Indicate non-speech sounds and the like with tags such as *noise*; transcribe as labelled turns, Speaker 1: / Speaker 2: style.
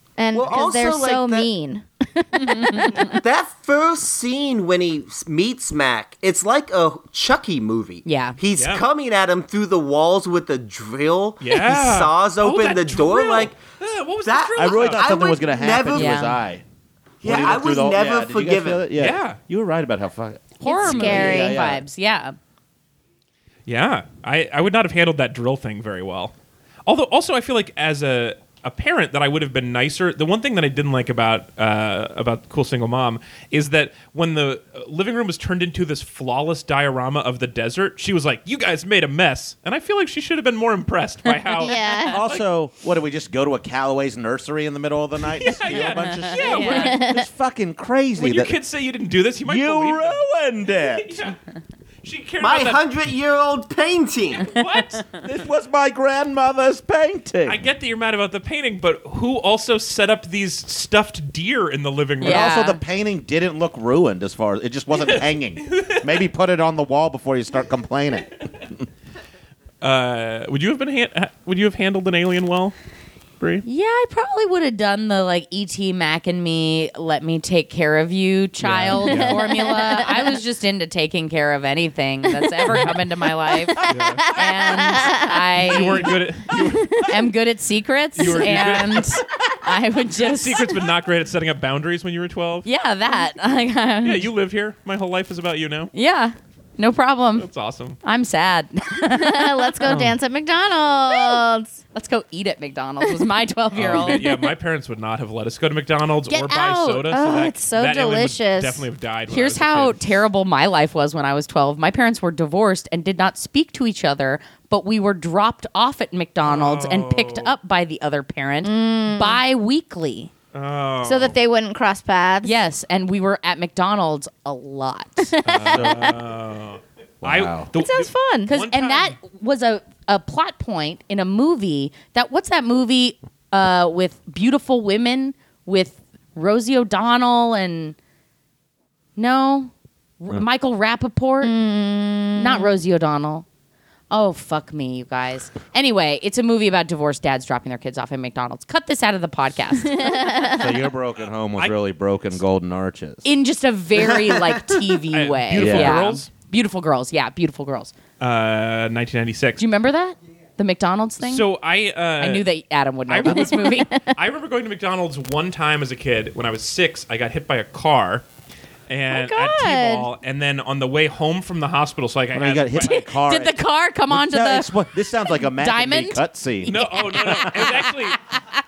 Speaker 1: and
Speaker 2: Well,
Speaker 1: because they're
Speaker 2: also, like,
Speaker 1: so
Speaker 2: that-
Speaker 1: mean. *laughs*
Speaker 2: That first scene when he s- meets Mac, it's like a Chucky movie.
Speaker 3: Yeah.
Speaker 2: He's
Speaker 4: Yeah.
Speaker 2: coming at him through the walls with a drill.
Speaker 4: Yeah.
Speaker 2: He saws
Speaker 4: Oh,
Speaker 2: open
Speaker 4: that
Speaker 2: the door
Speaker 4: drill.
Speaker 2: like
Speaker 4: Yeah, what was
Speaker 2: that-
Speaker 4: the
Speaker 5: I
Speaker 4: drill
Speaker 5: really
Speaker 4: about?
Speaker 5: thought something
Speaker 2: I
Speaker 5: was going to
Speaker 2: would
Speaker 5: happen
Speaker 2: never-
Speaker 5: to his
Speaker 3: Yeah.
Speaker 5: eye.
Speaker 2: Yeah,
Speaker 5: When he went
Speaker 2: I
Speaker 5: through
Speaker 2: was
Speaker 5: the whole-
Speaker 2: never
Speaker 5: yeah, did you guys
Speaker 2: forgiven.
Speaker 5: feel it? Yeah.
Speaker 4: Yeah.
Speaker 5: You were right about how fuck.
Speaker 3: Horror movie
Speaker 1: scary.
Speaker 5: Yeah, yeah.
Speaker 3: vibes. Yeah.
Speaker 4: Yeah, I, I would not have handled that drill thing very well. Although, also, I feel like as a, a parent that I would have been nicer. The one thing that I didn't like about uh, about Cool Single Mom is that when the uh, living room was turned into this flawless diorama of the desert, she was like, "You guys made a mess," and I feel like she should have been more impressed by how. *laughs*
Speaker 1: Yeah.
Speaker 5: Also, what did we just go to a Callaway's nursery in the middle of the night and steal a bunch of shit?
Speaker 3: Yeah.
Speaker 5: It's fucking crazy.
Speaker 4: When your
Speaker 5: that-
Speaker 4: kids say you didn't do this, you might
Speaker 5: you
Speaker 4: believe them. *laughs*
Speaker 5: ruined it.
Speaker 4: Yeah. She cared
Speaker 2: My
Speaker 4: about that-
Speaker 2: hundred year old painting.
Speaker 4: *laughs* What?
Speaker 5: this was my grandmother's painting.
Speaker 4: I get that you're mad about the painting, but who also set up these stuffed deer in the living room?
Speaker 5: But
Speaker 3: Yeah.
Speaker 5: also, the painting didn't look ruined as far as it just
Speaker 4: *laughs*
Speaker 5: wasn't hanging. Maybe put it on the wall before you start complaining.
Speaker 4: Uh, would you have been han- ha- would you have handled an alien well, Bree?
Speaker 3: Yeah, I probably would have done the like E.T. Mac and me, let me take care of you child formula.
Speaker 4: *laughs*
Speaker 3: I was just into taking care of anything that's ever come into
Speaker 4: *laughs*
Speaker 3: my life.
Speaker 4: You
Speaker 3: And I
Speaker 4: weren't good at
Speaker 3: *laughs*
Speaker 4: you were
Speaker 3: am good at secrets.
Speaker 4: You were good *laughs* at-
Speaker 3: and I would just.
Speaker 4: secrets, but not great at setting up boundaries when you were twelve.
Speaker 3: Yeah, that. *laughs* Like, I'm-
Speaker 4: Yeah, you live here. My whole life is about you now.
Speaker 3: yeah, no problem.
Speaker 4: That's awesome.
Speaker 3: I'm sad. *laughs*
Speaker 1: Let's go dance at McDonald's.
Speaker 3: Let's go eat at McDonald's.
Speaker 4: *laughs*
Speaker 3: Was my 12 year
Speaker 4: Oh, man,
Speaker 3: old.
Speaker 4: yeah, my parents would not have let us go to McDonald's
Speaker 1: Get
Speaker 4: or buy
Speaker 1: out.
Speaker 4: soda.
Speaker 1: Oh,
Speaker 4: that,
Speaker 1: it's so
Speaker 4: that alien would
Speaker 1: delicious.
Speaker 4: Definitely have died. when I
Speaker 3: Here's
Speaker 4: was a
Speaker 3: how
Speaker 4: kid.
Speaker 3: terrible my life was when I was 12. My parents were divorced and did not speak to each other, but we were dropped off at McDonald's and picked
Speaker 4: Oh.
Speaker 3: up by the other parent
Speaker 4: Mm.
Speaker 3: bi weekly.
Speaker 1: So that they wouldn't cross paths.
Speaker 3: Yes, and we were at McDonald's a lot.
Speaker 4: *laughs* I, the,
Speaker 1: Sounds fun.
Speaker 3: Because
Speaker 4: One time-
Speaker 3: and that was a, a plot point in a movie that what's that movie? uh, with beautiful women, with Rosie O'Donnell and no, R-
Speaker 6: Huh.
Speaker 3: Michael Rappaport, not Rosie O'Donnell. Oh fuck me, you guys. Anyway, it's a movie about divorced dads dropping their kids off at McDonald's. Cut this out of the podcast.
Speaker 5: *laughs* so your broken home was really broken golden arches.
Speaker 3: In just a very
Speaker 4: *laughs*
Speaker 3: like TV way.
Speaker 4: Beautiful
Speaker 3: Yeah.
Speaker 4: Girls?
Speaker 3: Beautiful girls. Yeah, beautiful girls.
Speaker 4: Uh, 1996.
Speaker 3: Do you remember that? The McDonald's thing?
Speaker 4: So I uh,
Speaker 3: I knew that Adam would know
Speaker 4: I
Speaker 3: about this movie.
Speaker 4: I remember going to McDonald's one time as a kid when I was six. I got hit by a car. And
Speaker 3: Oh,
Speaker 4: at
Speaker 3: God.
Speaker 4: T-ball, and then on the way home from the hospital, so like I
Speaker 5: When you got hit by a car.
Speaker 3: *laughs* Did the car come
Speaker 5: Well,
Speaker 3: onto
Speaker 5: no,
Speaker 3: the
Speaker 5: it's what- this sounds like a Mac and Me
Speaker 3: diamond?
Speaker 5: cutscene.
Speaker 4: *laughs* No, oh no, no, it was actually,